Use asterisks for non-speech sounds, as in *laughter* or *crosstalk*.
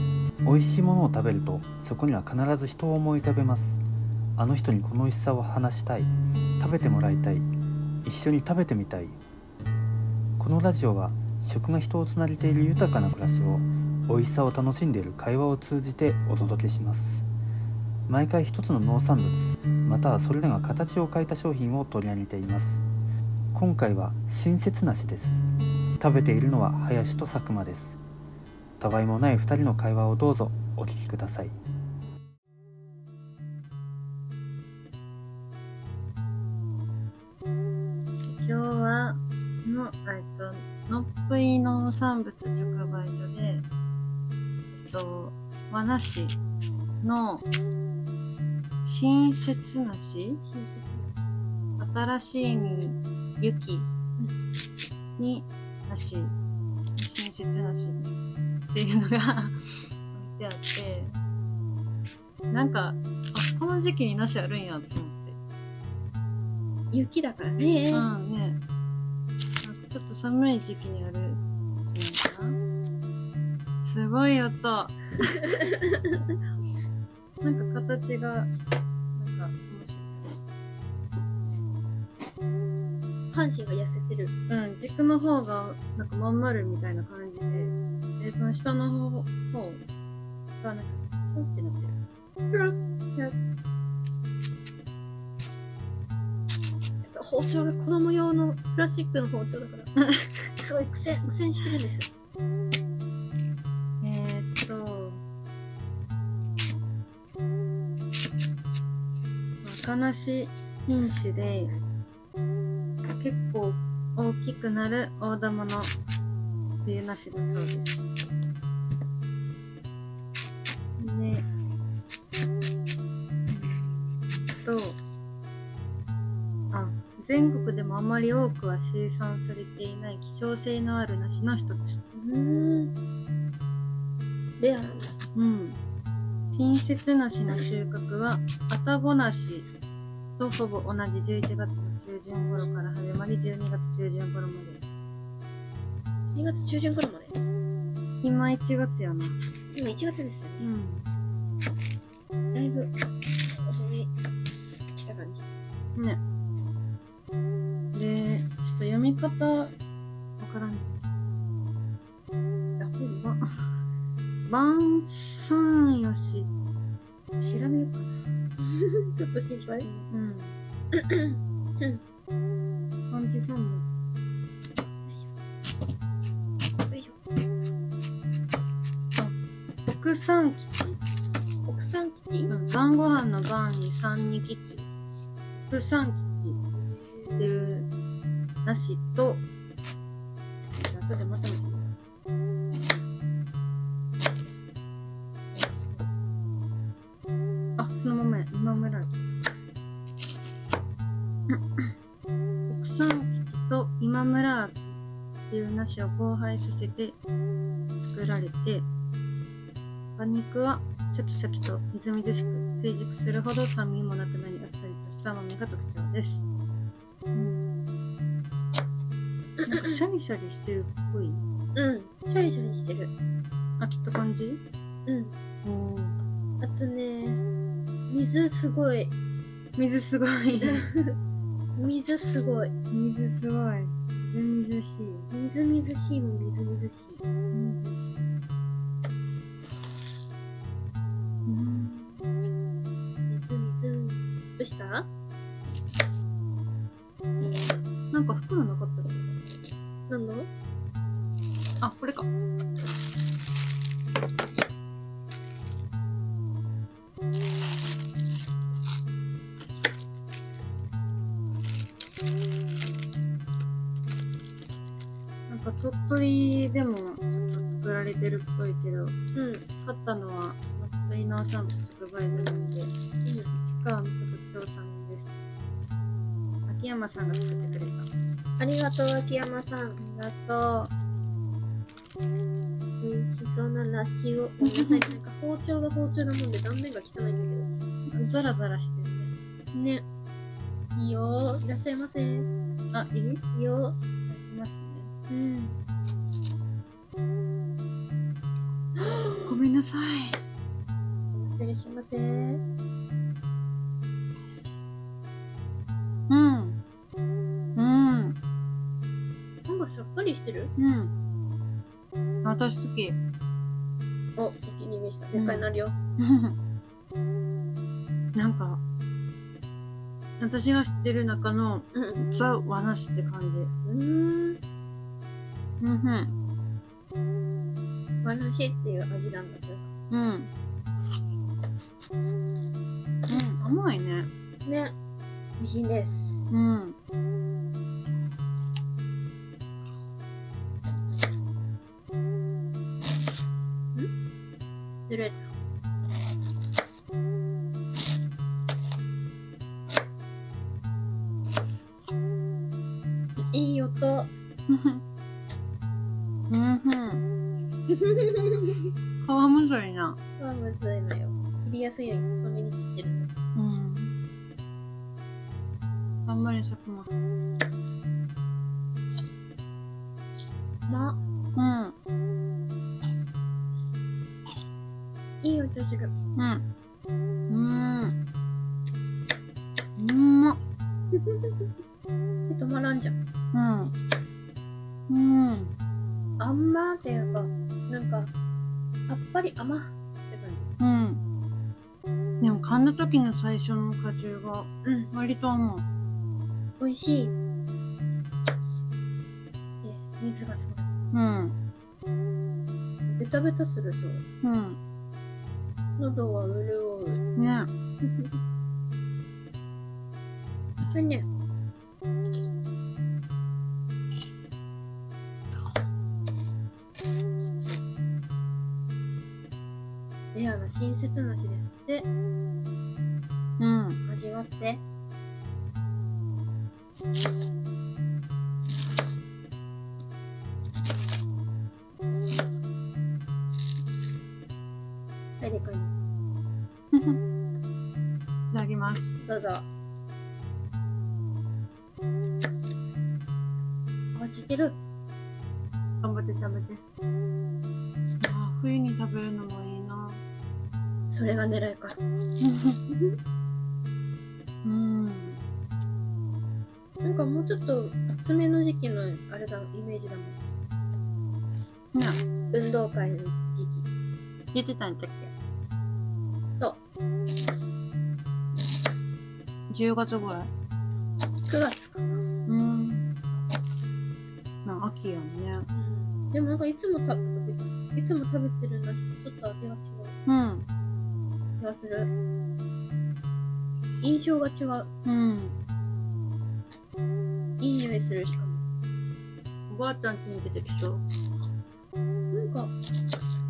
美味しいものを食べるとそこには必ず人を思い浮かべますあの人にこの美味しさを話したい食べてもらいたい一緒に食べてみたいこのラジオは食が人をつなげている豊かな暮らしを美味しさを楽しんでいる会話を通じてお届けします毎回一つの農産物またはそれらが形を変えた商品を取り上げています今回は新切なしです食べているのは林と佐久間ですたわいもない二人の会話をどうぞお聞きください今日はの、えっと、のっぷい農産物直売所で、えっと、和菓子の新切なし親切新しいに雪になし親切なしっていうのが *laughs* 置いてあってなんかあこの時期になしあるんやと思って雪だからね。うんね。なんかちょっと寒い時期にある。そうやなすごい *laughs* 音。なんか形が、なんか面阪神が痩せてる。白い。うん、軸の方が、なんかまん丸みたいな感じで、で、その下の方方が、なんか、ポンってなってる。プラちょっと包丁が子供用のプラスチックの包丁だから。 *laughs* すごい苦戦、苦戦してるんですよ。えー、っと、若梨品種で、結構大きくなる大玉の冬梨だそうです。で、えっと、あ、全国でもあまり多くは生産されていない希少性のある梨の一つ。うん。レアなんだ。うん。新雪梨の収穫は、愛宕梨とほぼ同じ11月の中旬頃から始まり、12月中旬頃まで。 2月中旬頃まで。今1月やな。今1月ですようね。ん。だいぶ、遅い、来た感じ。ね。で、ちょっと読み方、わからん。あ、うんば、晩三よし。調べようかな。ちょっと心配。うん。 *laughs* 漢字三文字。よいしょ国産基地。国産基地うん晩ご飯の晩に三に基地、副産基地っていう梨と、後でまた見てみよあ、そのままや、今村明。国産基地と今村明っていう梨を交配させて作られて、馬肉はシャキシャキとみずみずしく追熟するほど酸味もなくなりあっさりとした甘みが特徴です。なんかシャリシャリしてるっぽい。う。うん。シャリシャリしてる。あ、きっと感じうん。うん。あとね、水すごい。水すごい。水すごい。水すごい。みずみずしい。みずみずしいもみずみずしい。みずみずしい。うんみずみず。どうしたなんか袋なかったっけ何のあ、これか。なんか鳥取でもちょっと作られてるっぽいけど、うん。うん。買ったのは鳥取の産物直売所なんで、市川美里町産です。秋山さんが作ってくれた。ありがとう、秋山さん。ありがと美味しそうなラッシュを。ごめんなさい。なんか包丁が包丁なもんで断面が汚いんだう。ザラザラしてるね。けど。ね。いいよいらっしゃいませ。いあ、いいいよあますね。うん。ごめんなさい。失礼しません。うん。うん。なんかさっぱりしてるうん。私好き。 *laughs* お、お気に召した。もう一回なるよ。なんか、私が知ってる中のうん。ザ・和菓子って感じ。ううん。ん和菓子っていう味なんだけど。うん。うん。うん、甘いね。ね。美味しいです。うん。ずれた。いい音。うんうん。皮むずいな。まあ、むずいのよ。切りやすいように細めに切ってるの。うん。あんまり食も。まうん。いい音する。うん。うん。うんまっ。止まらんじゃん。うん。うん。あんまっていうか、なんか、さっぱり甘って感うん。でも噛んだ時の最初の果汁がじ。うん。割と甘い。美味しい。え、水がすごい。うん。ベタベタするそう。うん。喉は潤う。ね。はいね。レアな親切なしですってうん。味わってはいでかいのいただきます。どうぞ落ちてる頑張って食べて。あー冬に食べるのもいいな。それが狙いかうん。なんかもうちょっと夏目の時期のあれだイメージだもんね。運動会の時期出てたんだっけ。そう10月ぐらい。 9月かな、うん。な秋やんね。でもなんかいつもた食べたいつも食べてる梨とちょっと味が違ううん。気がする印象が違ううん。いい匂いするしかもおばあちゃん家に出てきそう。なんかあ